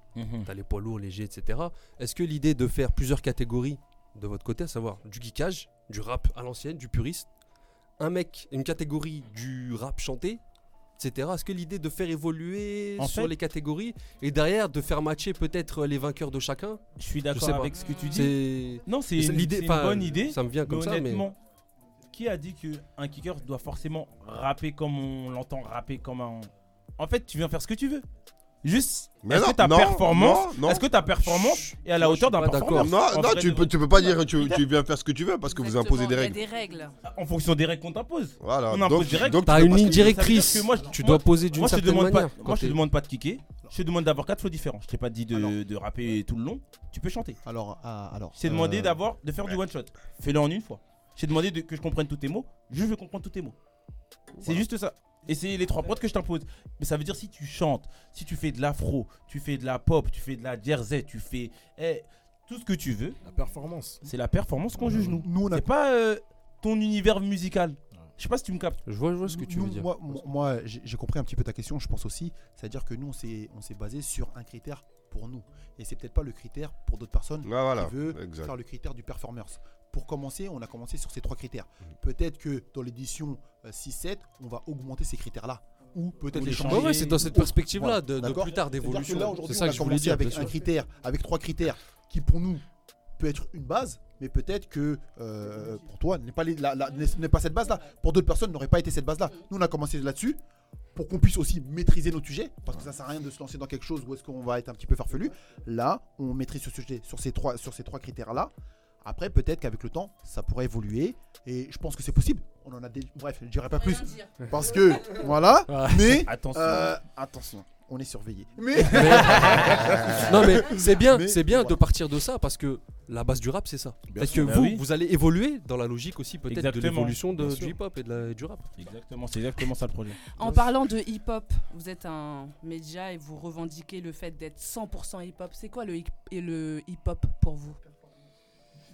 Mhm. Tu as les poids lourds, légers, etc. Est-ce que l'idée de faire plusieurs catégories de votre côté, à savoir du geekage, du rap à l'ancienne, du puriste, un mec, une catégorie du rap chanté, etc. Est-ce que l'idée de faire évoluer En sur fait- les catégories et derrière de faire matcher peut-être les vainqueurs de chacun Je suis je d'accord sais pas. avec ce que tu dis. C'est Non, c'est c'est une, c'est une enfin, bonne idée. Ça me vient mais comme ça, mais honnêtement, qui a dit que un kicker doit forcément rapper comme on l'entend rapper comme un. En fait, tu viens faire ce que tu veux. Juste, Mais est-ce non, que ta non, performance, non, non. est-ce que ta performance est à la moi, je hauteur suis d'un pas d'accord. performeur Non, En non, vrai tu de peux, vrai. tu peux pas dire tu, tu viens faire ce que tu veux parce que vous imposez des règles. Exactement, Il y a des règles. En fonction des règles qu'on t'impose. Voilà. On impose Donc, direct. donc tu T'as peux une pas- ça ligne veut dire directrice. que moi, tu moi- dois poser d'une Moi, je te certaine demande manière. pas. Moi, je te Quand demande pas de kicker. Je te demande d'avoir quatre flots différents. Je t'ai pas dit Ah Alors. de, de rapper tout le long. Tu peux chanter. Alors, ah, alors. Je t'ai demandé euh, d'avoir de faire du one shot. Fais-le en une fois. Je t'ai demandé de- que je comprenne tous tes mots. Je veux comprendre tous tes mots. C'est juste ça. Et c'est les trois prods que je t'impose. Mais ça veut dire si tu chantes, si tu fais de l'afro, tu fais de la pop, tu fais de la jersey, tu fais eh, tout ce que tu veux, La performance. c'est la performance Ah qu'on juge nous. Nous, on a C'est pas euh, ton univers musical. Je sais pas si tu me captes. Je vois, je vois ce que tu Nous, veux dire. Moi, moi- moi, j'ai j'ai compris un petit peu ta question, je pense aussi. C'est-à-dire que nous, on s'est on s'est basé sur un critère pour nous. Et c'est peut-être pas le critère pour d'autres personnes Ouais, voilà. qui veut Exact. faire le critère du performance. Pour commencer, on a commencé sur ces trois critères. Mhm. Peut-être que dans l'édition euh, 6-7, on va augmenter ces critères-là. Ou peut-être Ou les les changer. changer. Ouais, ouais, c'est dans cette Ou- perspective-là, voilà, de, de d'accord plus tard C'est-à-dire que là, d'évolution. aujourd'hui, C'est ça on que a je voulais commencé dire. Avec bien un sûr. critère, avec trois critères qui pour nous peut être une base, mais peut-être que euh, pour toi n'est pas, les- la- la- n'est- n'est pas cette base-là. Pour d'autres personnes n'aurait pas été cette base-là. Nous on a commencé là-dessus pour qu'on puisse aussi maîtriser nos sujets, parce que ça sert à rien de se lancer dans quelque chose où est-ce qu'on va être un petit peu farfelu. Là, on maîtrise ce sujet sur ces trois, sur ces trois critères-là. Après, peut-être qu'avec le temps, ça pourrait évoluer, et je pense que c'est possible. On en a des... bref, je dirais pas plus, parce que voilà. Ouais. Mais Attention. euh, attention, on est surveillé. Mais non mais c'est bien, Mais- c'est bien de voilà. partir de ça parce que la base du rap, c'est ça. Bien Parce que sûr. Bah vous, oui. vous allez évoluer dans la logique aussi peut-être de Exactement. l'évolution de- Bien du sûr. hip-hop et de la- du rap. Exactement, c'est exactement ça le projet. En parlant de hip-hop, vous êtes un média et vous revendiquez le fait d'être 100% hip-hop. C'est quoi le hip- et le hip-hop pour vous